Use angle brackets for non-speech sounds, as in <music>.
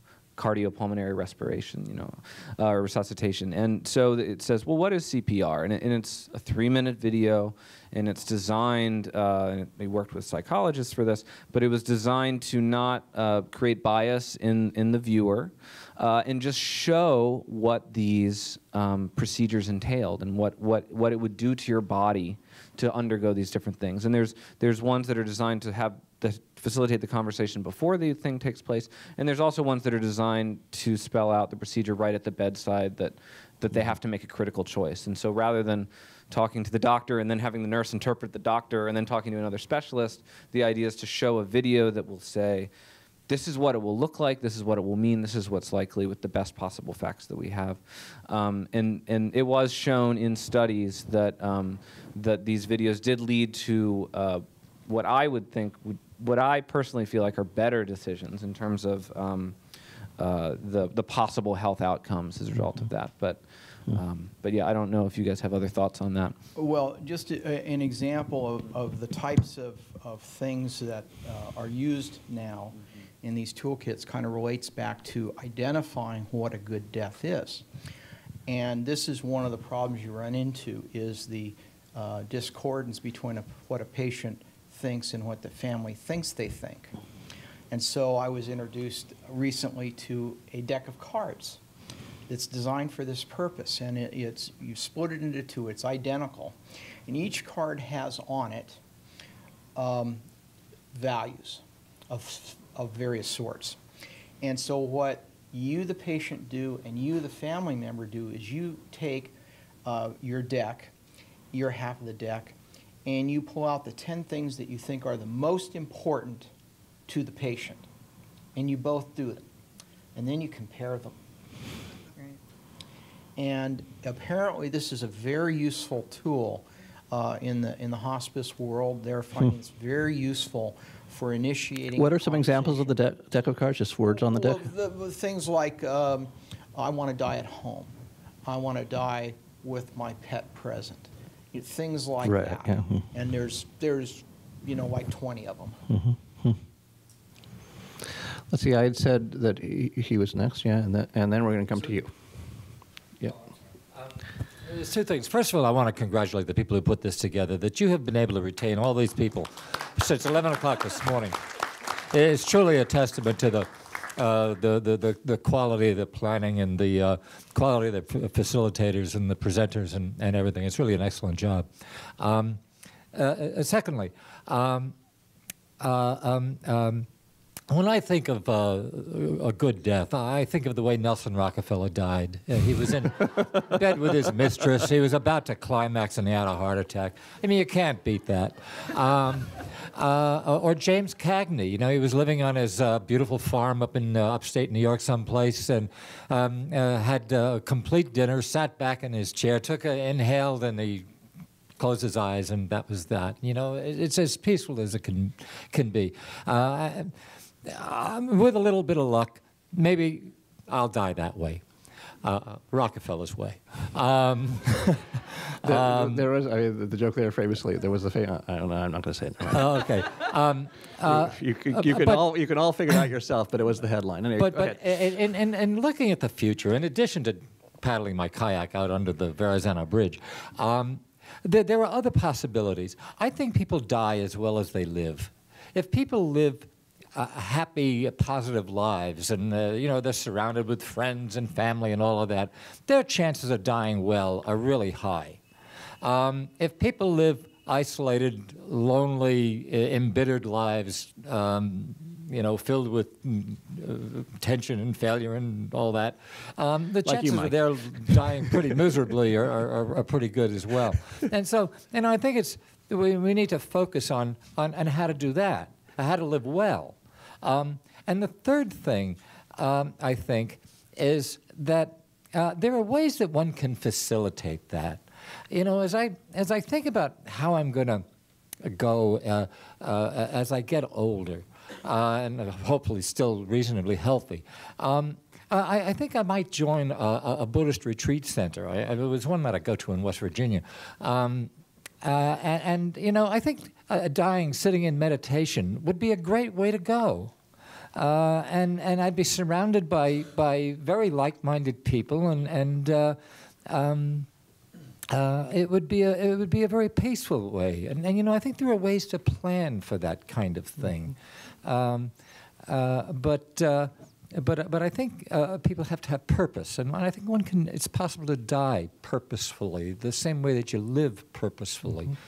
cardiopulmonary respiration, you know, uh, or resuscitation. And so it says, well, what is CPR? And, it, and it's a three-minute video, and it's designed. Uh, and we worked with psychologists for this, but it was designed to not uh, create bias in in the viewer, uh, and just show what these um, procedures entailed and what what what it would do to your body to undergo these different things. And there's there's ones that are designed to have the, facilitate the conversation before the thing takes place, and there's also ones that are designed to spell out the procedure right at the bedside that that they have to make a critical choice. And so rather than talking to the doctor and then having the nurse interpret the doctor and then talking to another specialist, the idea is to show a video that will say. This is what it will look like. This is what it will mean. This is what's likely with the best possible facts that we have, um, and and it was shown in studies that um, that these videos did lead to uh, what I would think, would, what I personally feel like are better decisions in terms of um, uh, the the possible health outcomes as a result of that. But um, but yeah, I don't know if you guys have other thoughts on that. Well, just a, an example of, of the types of, of things that uh, are used now in these toolkits kind of relates back to identifying what a good death is. And this is one of the problems you run into is the uh, discordance between a, what a patient thinks and what the family thinks they think. And so I was introduced recently to a deck of cards that's designed for this purpose, and it, it's you split it into two. It's identical, and each card has on it um, values of of various sorts. And so, what you, the patient, do, and you, the family member, do is you take uh, your deck, your half of the deck, and you pull out the ten things that you think are the most important to the patient, and you both do it, and then you compare them. And apparently, this is a very useful tool uh, in the in the hospice world. They're <laughs> finding it's very useful for initiating. What are some examples of the conversation. deck, deck of cards? Just words on the deck? Well, the, the things like um, I want to die at home. I want to die with my pet present. Things like Right, that. yeah, mhm. And there's there's you know like 20 of them. Let's see. I had said that he, he was next, yeah, and, that, and then we're going to come to you. Yeah. There's two things. First of all, I want to congratulate the people who put this together, that you have been able to retain all these people since 11 o'clock this morning. It's truly a testament to the, uh, the, the, the, the quality of the planning and the uh, quality of the facilitators and the presenters and, and everything. It's really an excellent job. Um, uh, uh, secondly, um, uh, um, um, when I think of uh, a good death, I think of the way Nelson Rockefeller died. Uh, he was in <laughs> bed with his mistress. He was about to climax and he had a heart attack. I mean, you can't beat that. Um, uh, or James Cagney, you know, he was living on his uh, beautiful farm up in uh, upstate New York someplace and um, uh, had a complete dinner, sat back in his chair, took a inhaled, and he closed his eyes, and that was that. You know, it's as peaceful as it can can be. Uh, um, with a little bit of luck, maybe I'll die that way. uh, Rockefeller's way. Um, <laughs> There, there was I mean, the, joke there famously. There was a thing. I don't know. I'm not going to say it. oh, okay. Um, <laughs> uh, you, you, you can but- all you can all figure it out yourself. But it was the headline. Anyway, but but and, and, and looking at the future, in addition to paddling my kayak out under the Verrazano Bridge, um, there, there are other possibilities. I think people die as well as they live. If people live uh, happy, positive lives, and uh, you know they're surrounded with friends and family and all of that, their chances of dying well are really high. Um, if people live isolated, lonely, embittered lives, um, you know, filled with mm, uh, tension and failure and all that, um, the Like chances of their dying pretty miserably are, are, are, are pretty good as well. And so, you know, I think it's we, we need to focus on, on, on how to do that, how to live well. Um, and the third thing, um, I think, is that uh, there are ways that one can facilitate that. You know, as I as I think about how I'm going to go uh, uh, as I get older, uh, and hopefully still reasonably healthy. Um, I, I think I might join a, a- Buddhist retreat center. I, it was one that I go to in West Virginia. Um, uh, and, and, you know, I think uh, dying sitting in meditation would be a great way to go. Uh, and, and I'd be surrounded by, by very like minded people, and, and uh, um, uh, it, would be a, it would be a very peaceful way. And, and, you know, I think there are ways to plan for that kind of thing. Um, uh, but, uh, but, but I think uh, people have to have purpose. And I think one can, it's possible to die purposefully, the same way that you live purposefully.